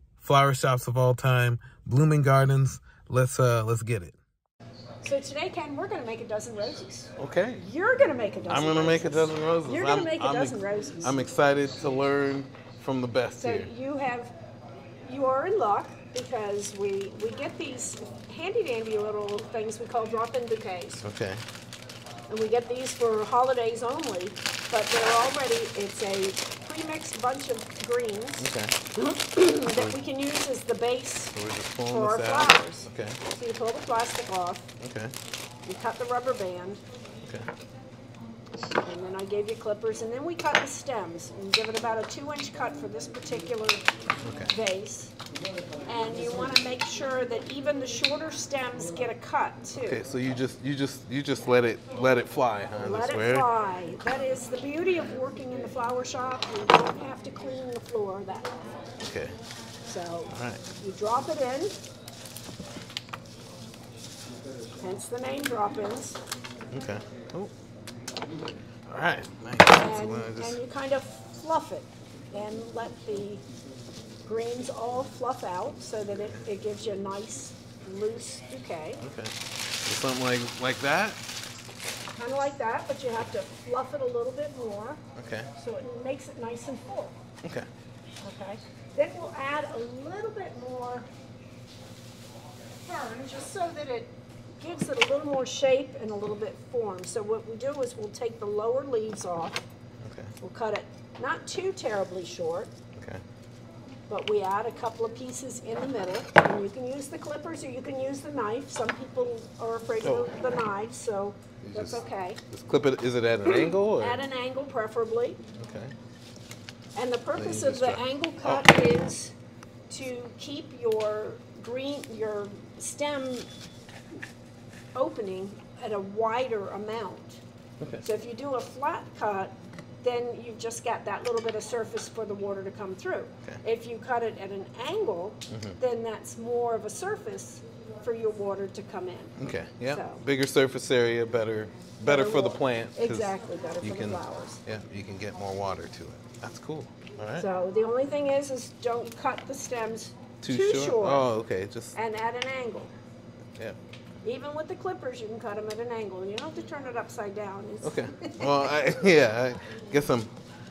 flower shops of all time, Blooming Gardens. Let's uh, let's get it. So today, Ken, we're going to make a dozen roses. Okay. You're going to make a dozen. I'm going to make a dozen roses. You're going to I'm- make a I'm dozen ex- roses. I'm excited to learn from the best so here. you have, you are in luck because we we get these handy dandy little things we call drop-in bouquets, Okay. and we get these for holidays only. But they're already it's a pre-mixed bunch of greens Okay. that we can use as the base So for our out. flowers. Okay. So you pull the plastic off, Okay. you cut the rubber band, Okay. And then I gave you clippers, and then we cut the stems and give it about a two inch cut for this particular Okay. vase. And you want to make sure that even the shorter stems get a cut too. Okay, so you just you just you just let it let it fly, huh? Let it fly. That is the beauty of working in the flower shop. You don't have to clean the floor that often. Okay. So All right. you drop it in. Hence the name drop-ins. Okay. Oh. All right. Nice. And, then I just- and you kind of fluff it and let the greens all fluff out so that it, it gives you a nice loose bouquet. okay. So something like like that. Kind of like that, but you have to fluff it a little bit more Okay. so it makes it nice and full. Okay. Okay. Then we'll add a little bit more fern just so that it gives it a little more shape and a little bit form. So what we do is we'll take the lower leaves off. Okay. We'll cut it not too terribly short. Okay. But we add a couple of pieces in the middle, and you can use the clippers or you can use the knife. Some people are afraid Oh. of the knives, so You that's just- okay. Just clip it. Is it at an angle or? At an angle preferably. Okay. And the purpose you of the try- angle cut is to keep your green, your stem opening at a wider amount. Okay. So if you do a flat cut, then you've just got that little bit of surface for the water to come through. Okay. If you cut it at an angle, mm-hmm. then that's more of a surface for your water to come in. Okay. Yeah. So- Bigger surface area, better better for the plant. Exactly, better you for the can, flowers. Yeah, you can get more water to it. That's cool. All right. So the only thing is, is don't cut the stems Too, too, short? short Oh, okay. Just and at an angle. yeah. Even with the clippers, you can cut them at an angle. You don't have to turn it upside down. It's, Okay. Well, I, yeah. I guess I'm.